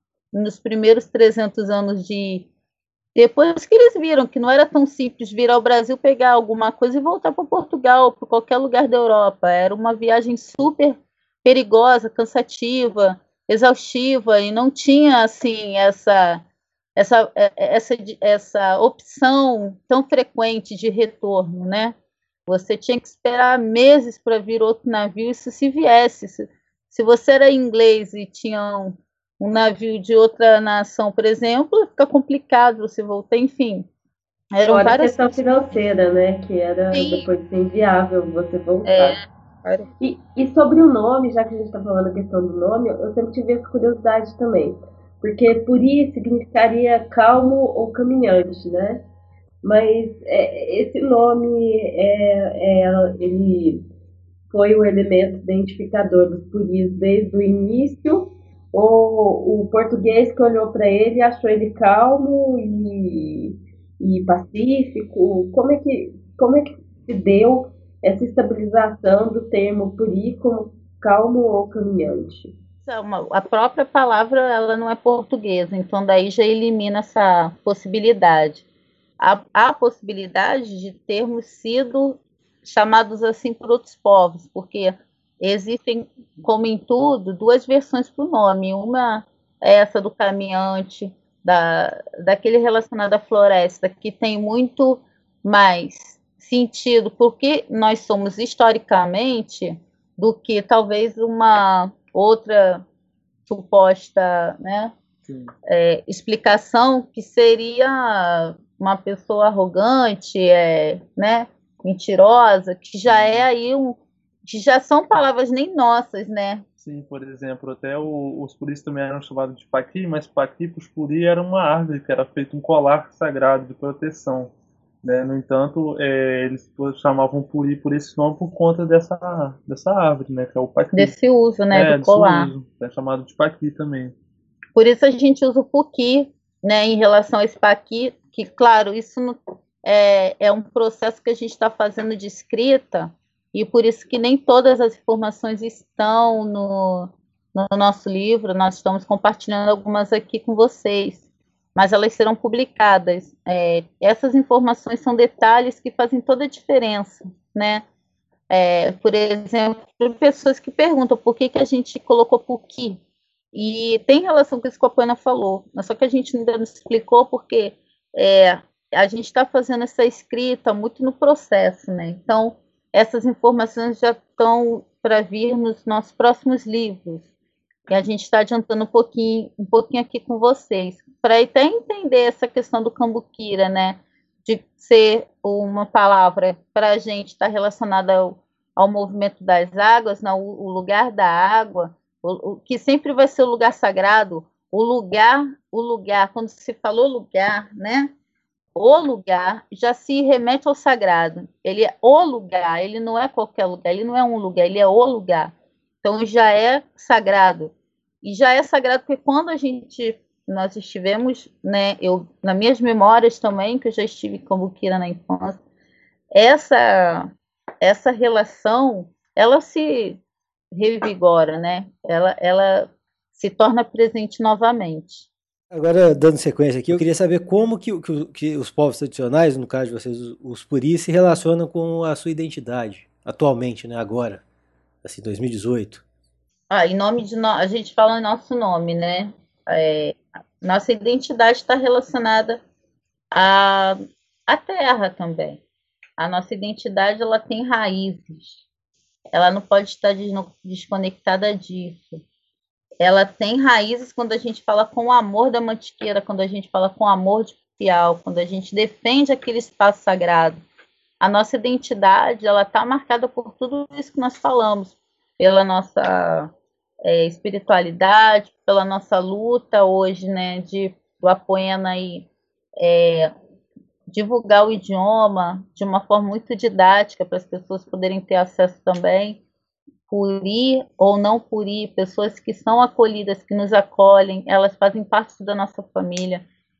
Nos primeiros 300 anos de. Depois que eles viram que não era tão simples vir ao Brasil, pegar alguma coisa e voltar para Portugal, para qualquer lugar da Europa. Era uma viagem super perigosa, cansativa, exaustiva, e não tinha, assim, essa. Essa, essa, essa opção tão frequente de retorno, né? Você tinha que esperar meses para vir outro navio, isso se viesse. Se, se você era inglês e tinha um, navio de outra nação, por exemplo, fica complicado você voltar, enfim. Eram Fora várias questão financeira, né? Que era Sim. depois inviável você voltar. É. E, e, sobre o nome, já que a gente está falando a questão do nome, eu sempre tive essa curiosidade também. Porque Puri significaria calmo ou caminhante, né? Mas é, esse nome é, é, ele foi o elemento identificador dos puris desde o início. O, o português que olhou para ele achou ele calmo e, e pacífico. Como é que como é que se deu essa estabilização do termo puri como calmo ou caminhante? A própria palavra ela não é portuguesa, então daí já elimina essa possibilidade há, a possibilidade de termos sido chamados assim por outros povos, porque existem, como em tudo, duas versões para o nome. Uma é essa do caminhante, da, daquele relacionado à floresta, que tem muito mais sentido, porque nós somos historicamente, do que talvez uma outra suposta né, é, explicação que seria uma pessoa arrogante, é, né, mentirosa, que já é aí um, já são palavras nem nossas, né? Sim, por exemplo, até o, os puris também eram chamados de paqui, mas paqui para os puri era uma árvore que era feito um colar sagrado de proteção. Né? No entanto, é, eles chamavam puri por esse nome por conta dessa, dessa árvore, né? Que é o paqui. Desse uso, né? É, do colar. Uso. É chamado de paqui também. Por isso a gente usa o puqui, né? Em relação a esse paqui, que, claro, isso não, é, é um processo que a gente está fazendo de escrita, e por isso que nem todas as informações estão no, no nosso livro, nós estamos compartilhando algumas aqui com vocês, mas elas serão publicadas. É, essas informações são detalhes que fazem toda a diferença, né? É, por exemplo, pessoas que perguntam por que, que a gente colocou Puki, e tem relação com isso que a Poena falou, mas só que a gente ainda não explicou porque é, a gente está fazendo essa escrita muito no processo, né? Então, essas informações já estão para vir nos nossos próximos livros. E a gente está adiantando um pouquinho, um pouquinho aqui com vocês, para até entender essa questão do cambuquira, né? De ser uma palavra para a gente estar tá relacionada ao, ao, movimento das águas, né? o, o lugar da água, o, o, que sempre vai ser o lugar sagrado, o lugar, o lugar, quando se falou lugar, né? O lugar já se remete ao sagrado. Ele é o lugar, ele não é qualquer lugar, ele não é um lugar, ele é o lugar. Então já é sagrado. E já é sagrado porque quando a gente nós estivemos, né, eu nas minhas memórias também, que eu já estive com Bukira na infância, essa essa relação, ela se revigora, né? Ela ela se torna presente novamente. Agora, dando sequência aqui, eu queria saber como que, que, que os povos tradicionais, no caso de vocês, os puris, se relacionam com a sua identidade, atualmente, né, agora, assim, 2018. Ah, em nome de... No... A gente fala nosso nome, né? É, nossa identidade está relacionada à, à terra também. A nossa identidade, ela tem raízes. Ela não pode estar desconectada disso ela tem raízes quando a gente fala com o amor da mantiqueira, quando a gente fala com o amor de Piau, quando a gente defende aquele espaço sagrado. A nossa identidade, ela está marcada por tudo isso que nós falamos, pela nossa é, espiritualidade, pela nossa luta hoje, né, de do Apoena aí é, divulgar o idioma de uma forma muito didática para as pessoas poderem ter acesso também, por ir ou não por ir, pessoas que são acolhidas, que nos acolhem, elas fazem parte da nossa família.